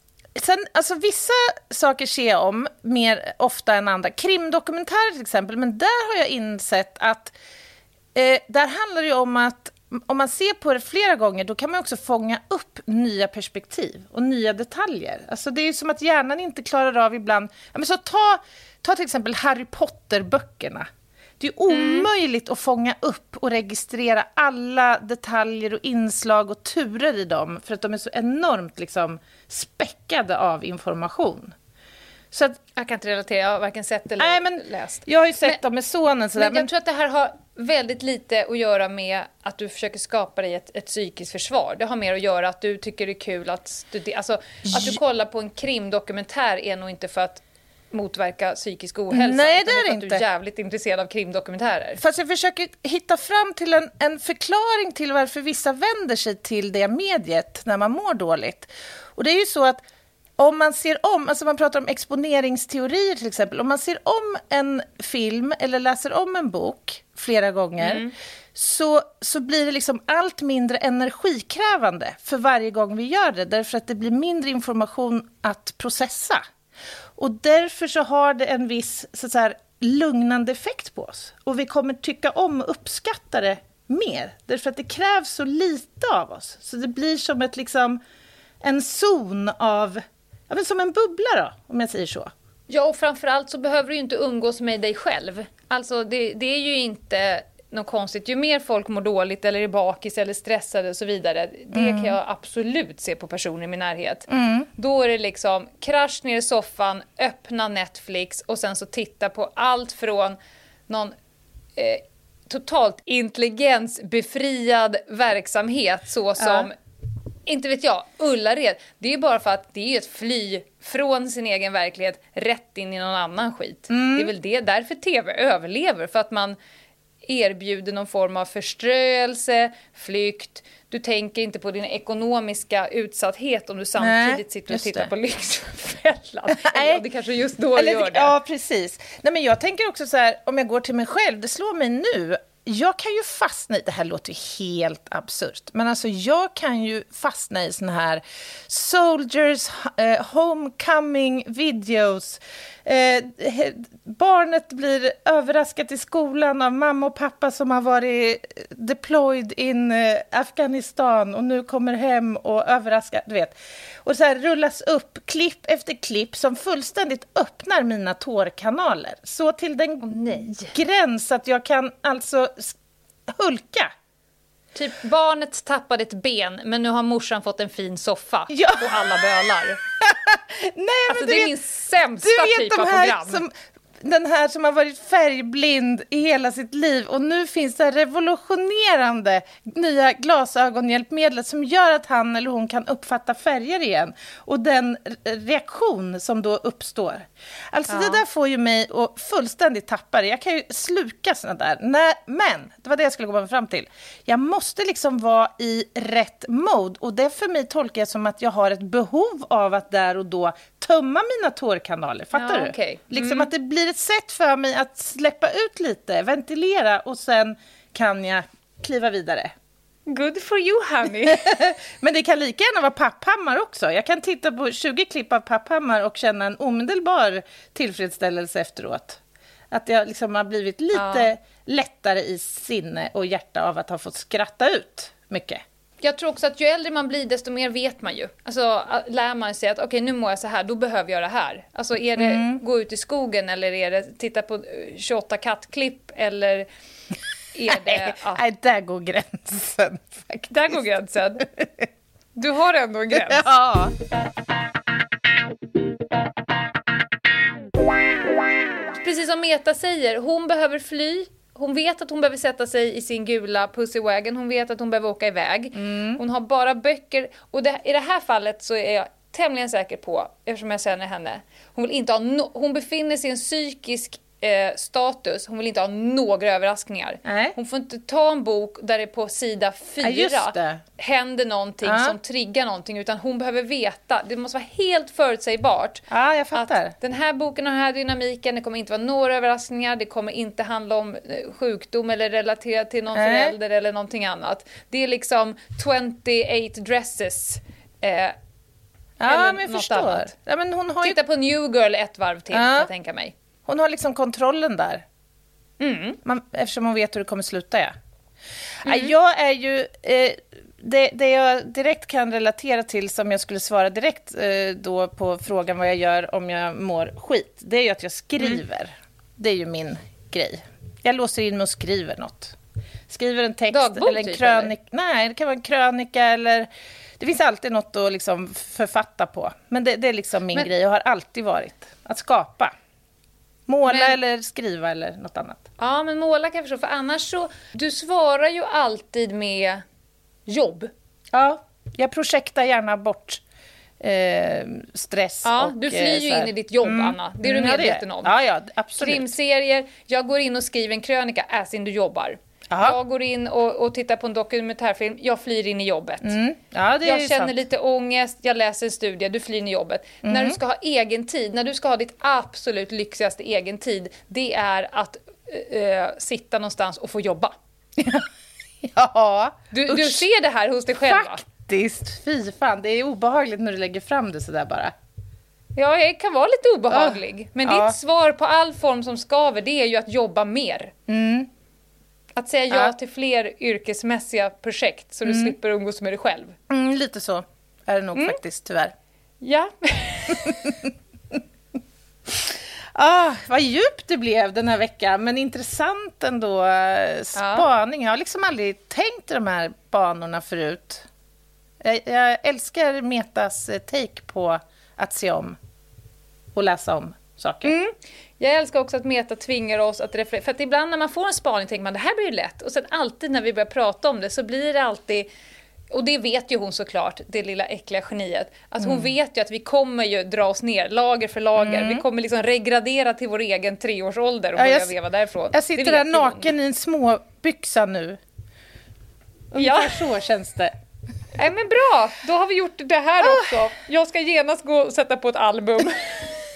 sen, alltså vissa saker ser jag om mer ofta än andra. Krimdokumentärer till exempel, men där har jag insett att eh, där handlar det om att om man ser på det flera gånger, då kan man också fånga upp nya perspektiv och nya detaljer. Alltså det är som att hjärnan inte klarar av ibland... Ja, men så ta, ta till exempel Harry Potter-böckerna. Det är omöjligt att fånga upp och registrera alla detaljer och inslag och turer i dem, för att de är så enormt liksom, späckade av information. Så att, jag kan inte relatera, jag har varken sett eller nej, men läst. Jag har ju sett men, dem med sonen. Sådär, men jag men... tror att det här har väldigt lite att göra med att du försöker skapa dig ett, ett psykiskt försvar. Det har mer att göra att du tycker det är kul att studera. Alltså, att du kollar på en krimdokumentär är nog inte för att motverka psykisk ohälsa. Nej, det är det inte. Du är jävligt intresserad av krimdokumentärer. Fast jag försöker hitta fram till en, en förklaring till varför vissa vänder sig till det mediet när man mår dåligt. Och det är ju så att om man ser om, alltså man pratar om exponeringsteorier till exempel, om man ser om en film eller läser om en bok flera gånger mm. så, så blir det liksom allt mindre energikrävande för varje gång vi gör det, därför att det blir mindre information att processa. Och därför så har det en viss så att säga, lugnande effekt på oss. Och vi kommer tycka om och uppskatta det mer, därför att det krävs så lite av oss. Så det blir som ett, liksom, en zon av ja, men som en bubbla då, om jag säger så. Ja, och framförallt så behöver du ju inte umgås med dig själv. Alltså det, det är ju inte något konstigt. Ju mer folk mår dåligt eller är bakis eller stressade och så vidare. Det mm. kan jag absolut se på personer i min närhet. Mm. Då är det liksom krasch ner i soffan, öppna Netflix och sen så titta på allt från någon eh, totalt intelligensbefriad verksamhet såsom ja inte vet jag, Ullared. Det är bara för att det är ett fly från sin egen verklighet rätt in i någon annan skit. Mm. Det är väl det, därför tv överlever, för att man erbjuder någon form av förströelse, flykt. Du tänker inte på din ekonomiska utsatthet om du samtidigt Nej, sitter och tittar det. på Lyxfällan. Nej. det kanske just då Eller, gör det. Ja, precis. Nej, men jag tänker också så här, om jag går till mig själv, det slår mig nu jag kan ju fastna i, det här låter ju helt absurt, men alltså jag kan ju fastna i såna här soldiers eh, homecoming videos. Eh, barnet blir överraskat i skolan av mamma och pappa som har varit deployed in eh, Afghanistan och nu kommer hem och överraskar, du vet. Och så här rullas upp klipp efter klipp som fullständigt öppnar mina tårkanaler. Så till den oh, gräns att jag kan alltså hulka. Typ barnet tappade ett ben men nu har morsan fått en fin soffa ja. och alla bölar. Nej, men alltså, det är vet, min sämsta typ av program. Som, den här som har varit färgblind i hela sitt liv och nu finns det revolutionerande nya glasögonhjälpmedel som gör att han eller hon kan uppfatta färger igen och den reaktion som då uppstår. Alltså ja. det där får ju mig att fullständigt tappa det. Jag kan ju sluka såna där. Nej, men, det var det jag skulle komma fram till. Jag måste liksom vara i rätt mode och det för mig tolkar jag som att jag har ett behov av att där och då tömma mina tårkanaler. Fattar ja, du? Okay. Liksom mm. att det blir ett sätt för mig att släppa ut lite, ventilera och sen kan jag kliva vidare. Good for you honey. Men det kan lika gärna vara Papphammar också. Jag kan titta på 20 klipp av Papphammar och känna en omedelbar tillfredsställelse efteråt. Att jag liksom har blivit lite ja. lättare i sinne och hjärta av att ha fått skratta ut mycket. Jag tror också att ju äldre man blir desto mer vet man ju. Alltså lär man sig att okej okay, nu mår jag så här, då behöver jag det här. Alltså är det mm. gå ut i skogen eller är det titta på 28 kattklipp eller är det... Ja. Nej, där går gränsen. Faktiskt. Där går gränsen. Du har ändå en gräns. Ja. Precis som Meta säger, hon behöver fly hon vet att hon behöver sätta sig i sin gula pussywagon, hon vet att hon behöver åka iväg. Mm. Hon har bara böcker. Och det, i det här fallet så är jag tämligen säker på, eftersom jag känner henne, hon, vill inte ha no hon befinner sig i en psykisk eh, status. Hon vill inte ha några överraskningar. Nej. Hon får inte ta en bok där det på sida fyra ja, händer någonting ja. som triggar någonting. Utan hon behöver veta. Det måste vara helt förutsägbart. Ja, jag fattar. Att den här boken har den här dynamiken. Det kommer inte vara några överraskningar. Det kommer inte handla om eh, sjukdom eller relaterat till någon Nej. förälder eller någonting annat. Det är liksom 28 dresses. Eh, Ja, men jag förstår. Ja, men hon har Titta ju... på New Girl ett varv till, ja. jag tänka mig. Hon har liksom kontrollen där. Mm. Man, eftersom hon vet hur det kommer sluta, ja. Mm. Jag är ju... Eh, det, det, jag direkt kan relatera till, som jag skulle svara direkt eh, då på frågan vad jag gör om jag mår skit, det är ju att jag skriver. Mm. Det är ju min grej. Jag låser in mig och skriver något. Skriver en text Dagbok, eller en typ, krönika. Nej, det kan vara en krönika eller... Det finns alltid något att liksom författa på. Men det, det är liksom min Men- grej och har alltid varit. Att skapa. Måla Men- eller skriva eller något annat. Ja, men måla kan jag förstå, för annars så... Du svarar ju alltid med jobb. Ja, jag projektar gärna bort eh, stress Ja, och... du eh, flyr ju in i ditt jobb, Anna. Det är du Mm, medveten om. Ja, ja, absolut. Krimserier, jag går in och skriver en krönika, as in du jobbar. Jaha. Jag går in och, och tittar på en dokumentärfilm, jag flyr in i jobbet. Mm. Ja, Jag känner sant. Mm. lite ångest, jag läser en studie, du flyr in i jobbet. När du ska ha egen tid, när du ska ha ditt absolut lyxigaste egen tid, det är att eh, sitta någonstans och få jobba. Ja, Du, usch. du ser det här hos dig själv? Faktiskt, fy fan. Det är obehagligt när du lägger fram det sådär bara. Ja, jag kan vara lite obehaglig. Men Ja. ditt svar på all form som skaver, det är ju att jobba mer. Att säga ja, Ja. Mm. till fler yrkesmässiga projekt så du slipper umgås med dig själv. Mm, lite så är det nog faktiskt, tyvärr. Ja. Ah, vad djupt det blev den här veckan, men intressant ändå. eh, Spaning. Jag har liksom aldrig tänkt de här banorna förut. Jag, jag älskar Metas eh, take på att se om och läsa om saker. Jag älskar också att Meta tvingar oss att referera. För att ibland när man får en spaning tänker man det här blir ju lätt. Och sen alltid när vi börjar prata om det så blir det alltid och det vet ju hon såklart, det lilla äckliga geniet. Att hon vet ju att vi kommer ju dra oss ner, lager för lager. Vi kommer liksom regradera till vår egen treårsålder och Ja, börja veva därifrån. Jag sitter där naken i en småbyxa nu. Ungefär så känns det. Hon. Nej men bra, då har vi gjort det här också. Jag ska genast gå och sätta på ett album.